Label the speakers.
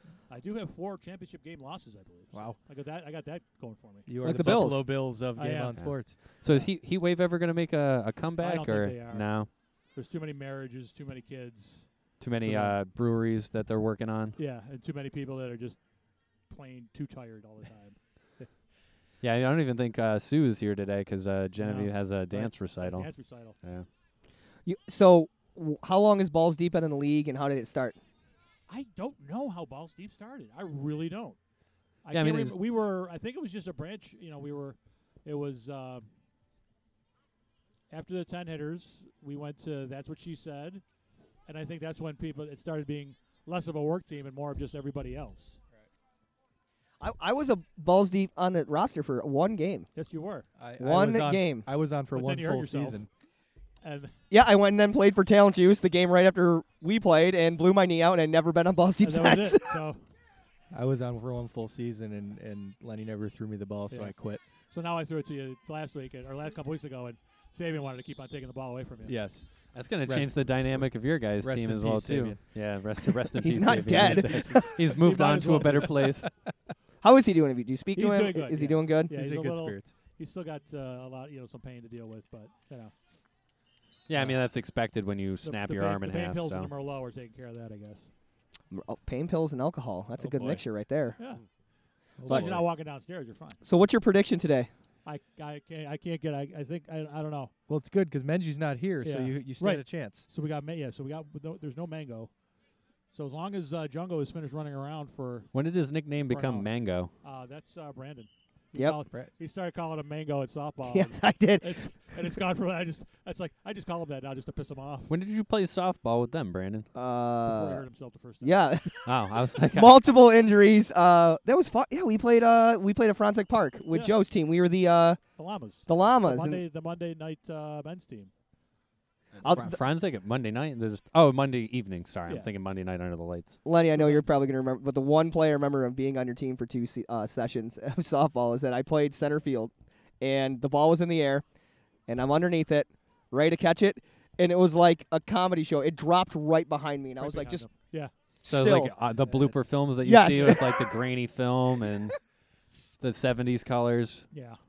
Speaker 1: I do have four championship game losses, I believe. so
Speaker 2: Wow.
Speaker 1: I got that. I got that going for me.
Speaker 2: You are
Speaker 3: Like
Speaker 2: the,
Speaker 3: the Bills.
Speaker 2: Buffalo Bills of
Speaker 1: I
Speaker 2: Game
Speaker 1: am.
Speaker 2: On
Speaker 4: Yeah.
Speaker 2: Sports.
Speaker 4: So is he Heat Wave ever gonna make a, a comeback
Speaker 1: think
Speaker 4: or
Speaker 1: they are.
Speaker 4: no?
Speaker 1: There's too many marriages, too many kids.
Speaker 4: Too many
Speaker 1: No.
Speaker 4: uh, breweries that they're working on.
Speaker 1: Yeah, and too many people that are just plain too tired all the time.
Speaker 4: Yeah, I don't even think uh, Sue is here today because uh, Genevieve has a dance recital.
Speaker 1: Dance recital.
Speaker 4: Yeah.
Speaker 3: You so. w- How long has Balls Deep been in the league, and how did it start?
Speaker 1: I don't know how Balls Deep started. I really don't.
Speaker 4: Yeah, I
Speaker 1: I can't
Speaker 4: mean, it
Speaker 1: remember.
Speaker 4: was-
Speaker 1: we were. I think it was just a branch. You know, we were. It was uh, after the ten hitters. We went to. That's what she said, and I think that's when people. It started being less of a work team and more of just everybody else.
Speaker 3: I, I was a Balls Deep on the roster for one game.
Speaker 1: Yes, you were.
Speaker 2: I,
Speaker 3: One
Speaker 2: I was on,
Speaker 3: game.
Speaker 2: I was on for
Speaker 1: But then
Speaker 2: one
Speaker 1: you hurt
Speaker 2: full
Speaker 1: yourself.
Speaker 2: season.
Speaker 1: And
Speaker 3: Yeah, I went and then played for Talent Juice the game right after we played and blew my knee out, and I'd never been on Balls Deep
Speaker 1: and that was
Speaker 3: since.
Speaker 1: it. So,
Speaker 2: I was on for one full season, and, and Lenny never threw me the ball, so
Speaker 1: Yeah.
Speaker 2: I quit.
Speaker 1: so now I threw it to you last week and, or last couple weeks ago, and Sabian wanted to keep on taking the ball away from you.
Speaker 2: Yes.
Speaker 4: That's gonna
Speaker 2: Rest-
Speaker 4: change the dynamic of your guys'
Speaker 2: rest
Speaker 4: team
Speaker 2: in
Speaker 4: as well
Speaker 2: peace,
Speaker 4: too.
Speaker 2: Sabian.
Speaker 4: Yeah, rest rest in
Speaker 3: He's
Speaker 4: peace.
Speaker 3: not
Speaker 4: Sabian.
Speaker 3: dead.
Speaker 4: He's moved
Speaker 1: might
Speaker 4: on
Speaker 1: as
Speaker 4: to a
Speaker 1: well.
Speaker 4: better place.
Speaker 3: How is he doing? Have you- Do you speak to
Speaker 1: He's
Speaker 3: him?
Speaker 1: doing good,
Speaker 3: is he
Speaker 1: yeah.
Speaker 3: doing good?
Speaker 1: Yeah,
Speaker 2: he's,
Speaker 1: he's,
Speaker 2: in
Speaker 1: a
Speaker 2: good
Speaker 1: little,
Speaker 2: spirits.
Speaker 1: He's still got uh, a lot, you know, some pain to deal with, but you know.
Speaker 4: Yeah, I
Speaker 1: Yeah.
Speaker 4: mean that's expected when you
Speaker 1: the-
Speaker 4: snap
Speaker 1: the
Speaker 4: your
Speaker 1: pain-
Speaker 4: arm in
Speaker 1: the pain
Speaker 4: half.
Speaker 1: pills
Speaker 4: So
Speaker 1: and the Merlot are taking care of that, I guess.
Speaker 3: M- oh, pain pills and alcohol. That's a
Speaker 1: Oh,
Speaker 3: good
Speaker 1: boy.
Speaker 3: mixture right there.
Speaker 2: Hmm.
Speaker 1: Yeah. As long
Speaker 3: But-
Speaker 1: as you're not walking downstairs, you're fine.
Speaker 3: Oh, So, what's your prediction today?
Speaker 1: I, I can't I can't get I, I think I, I don't know.
Speaker 2: Well, it's good because Menji's not here, so
Speaker 1: Yeah.
Speaker 2: you you stand
Speaker 1: Right.
Speaker 2: a chance.
Speaker 1: So we got ma- yeah. So we got no, there's no mango. So as long as uh, Jungo is finished running around for
Speaker 4: when did his nickname
Speaker 1: For an
Speaker 4: become
Speaker 1: hour.
Speaker 4: Mango?
Speaker 1: uh, that's uh, Brandon. He
Speaker 3: Yep.
Speaker 1: called- he started calling him mango at Oh, softball.
Speaker 3: yes, I did.
Speaker 1: And it's and it's gone from I just that's like I just call him that now just to piss him off.
Speaker 4: When did you play softball with them, Brandon?
Speaker 1: before he
Speaker 3: Uh,
Speaker 1: hurt himself the first time.
Speaker 3: yeah,
Speaker 4: Oh, I was like,
Speaker 3: multiple injuries. Uh, that was fun. Yeah, we played. Uh, we played at Frantic Park with
Speaker 1: Yeah.
Speaker 3: Joe's team. We were the uh,
Speaker 1: The llamas.
Speaker 3: the
Speaker 1: The
Speaker 3: Llamas. and-
Speaker 1: Monday the Monday night uh, men's team.
Speaker 3: I'll-
Speaker 4: Fr- Franz like Monday night. There's oh Monday evening. Sorry,
Speaker 1: Yeah.
Speaker 4: I'm thinking Monday night under the lights.
Speaker 3: Lenny, I know you're probably gonna remember, but the one play I remember of being on your team for two se- uh, sessions of softball is that I played center field, and the ball was in the air, and I'm underneath it, ready to catch it, and it was like a comedy show. It dropped right behind me, and I
Speaker 1: Right
Speaker 3: was like,
Speaker 1: behind
Speaker 3: just
Speaker 1: him. yeah.
Speaker 4: So it's
Speaker 3: still.
Speaker 4: like uh, the blooper films that you
Speaker 3: Yes.
Speaker 4: see with like the grainy film and the '70s colors.
Speaker 1: Yeah.